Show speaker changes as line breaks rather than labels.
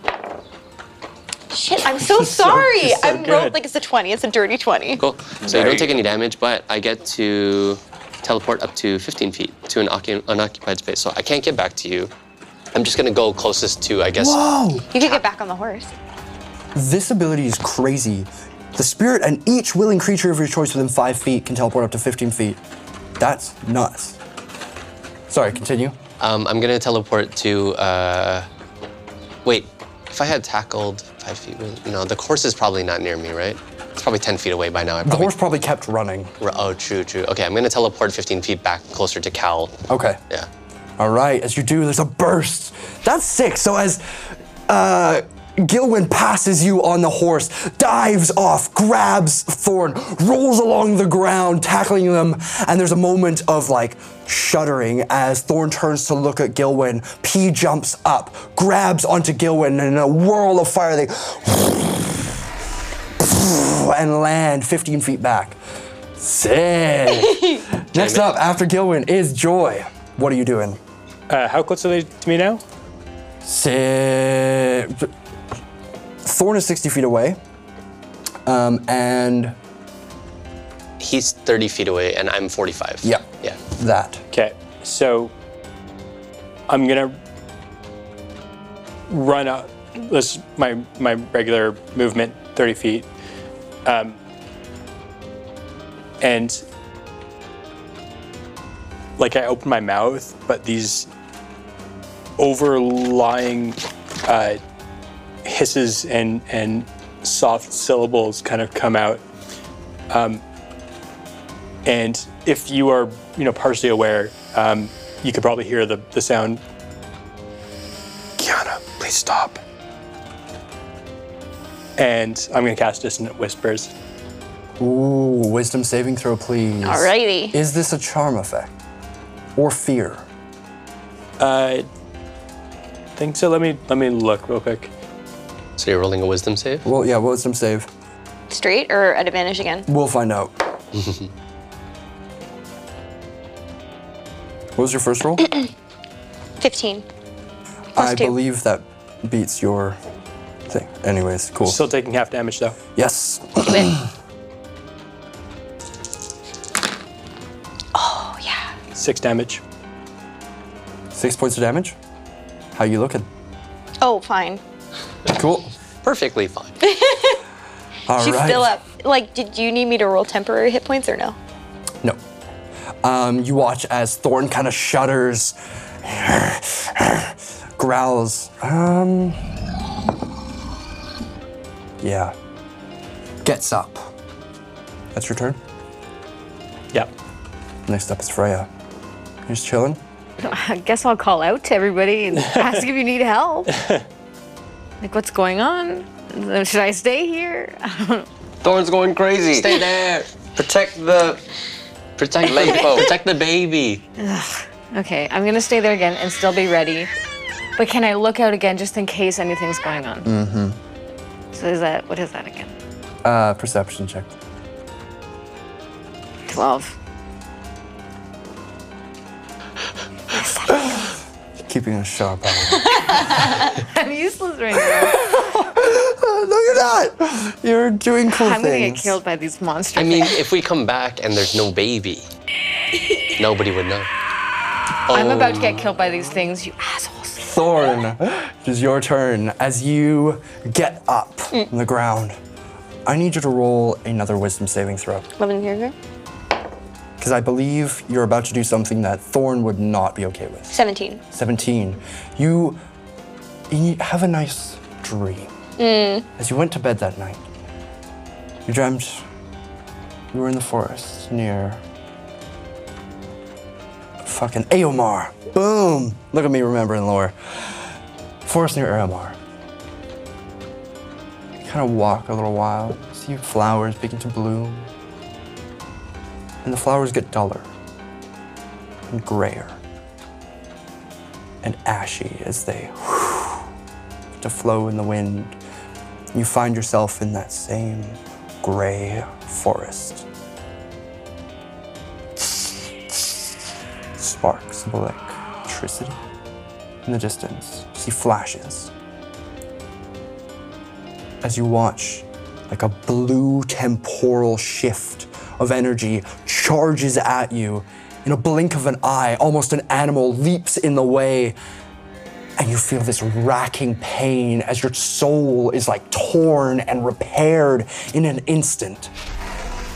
Shit, I'm so sorry.
so
I wrote
good.
like it's a 20. It's a dirty 20.
Cool. So you don't take any damage, but I get to teleport up to 15 feet to an occu- unoccupied space. So I can't get back to you. I'm just gonna go closest to, I guess.
Whoa.
You could get back on the horse.
This ability is crazy. The spirit and each willing creature of your choice within five feet can teleport up to 15 feet. That's nuts. Sorry. Continue.
Um, I'm gonna teleport to. Uh, wait, if I had tackled five feet, with- no, the course is probably not near me, right? It's probably 10 feet away by now. I
The
probably,
horse probably kept running.
Oh, true, true. Okay, I'm gonna teleport 15 feet back closer to Cal.
Okay.
Yeah.
All right, as you do, there's a burst. That's six. So as uh, Gilwin passes you on the horse, dives off, grabs Thorn, rolls along the ground, tackling them, and there's a moment of like shuddering as Thorn turns to look at Gilwin. P jumps up, grabs onto Gilwin, and in a whirl of fire, they and land 15 feet back. Sick. Next up, after Gilwin, is Joy. What are you doing?
Uh, how close are they to me now?
Si- Thorn is 60 feet away. Um, and
He's 30 feet away, and I'm 45.
Yeah.
Yeah.
that.
Okay, so I'm gonna run up this my my regular movement, 30 feet, um, and like I open my mouth, but these overlying uh, hisses and and soft syllables kind of come out and if you are you know partially aware um, you could probably hear the, the sound kiana please stop and i'm going to cast dissonant whispers
Ooh, wisdom saving throw, please.
Alrighty.
Is this a charm effect? Or fear?
uh, think so let me let me look real quick
So you're rolling a wisdom save?
Well, yeah, wisdom save.
Straight or at advantage again?
We'll find out. what was your first roll?
15.
I
two.
believe that beats your thing. Anyways, cool.
still taking half damage though
yes.
Oh, yeah.
six damage
Six points of damage. How you looking?
Oh, fine.
Cool.
Perfectly fine.
All right.
She's still up. Like, did you need me to roll temporary hit points or no?
No. Um, you watch as Thorn kind of shudders, growls. Um, Yeah. Gets up. That's your turn.
Yeah.
Next up is Freya. You're just chilling.
I guess I'll call out to everybody and ask if you need help. like, what's going on? Should I stay here?
Thorn's going crazy.
Stay there.
Protect the.
Protect the,
Lampo.
protect the baby.
okay, I'm gonna stay there again and still be ready. But can I look out again just in case anything's going on? Mm-hmm. So is that what is that again?
Uh, perception check.
Twelve.
Keeping a sharp eye.
I'm useless right now.
Look at that! You're doing cool
I'm gonna get
things.
killed by these monsters.
I mean, if we come back and there's no baby, nobody would know.
I'm about to get killed by these things, you assholes.
Thorn, it is your turn as you get up
Mm.
from the ground. I need you to roll another wisdom saving throw.
Eleven years ago.
Because I believe you're about to do something that Thorn would not be okay with.
Seventeen.
17. You, you have a nice dream. As you went to bed that night, you dreamt you were in the forest near fucking Aomar. Boom! Look at me remembering lore. Forest near Aomar. You kind of walk a little while, see flowers begin to bloom, and the flowers get duller and grayer and ashy as they to flow in the wind. You find yourself in that same gray forest. Sparks of electricity in the distance. You see flashes. As you watch, like a blue temporal shift of energy charges at you. In a blink of an eye, almost an animal leaps in the way and you feel this racking pain as your soul is like torn and repaired in an instant.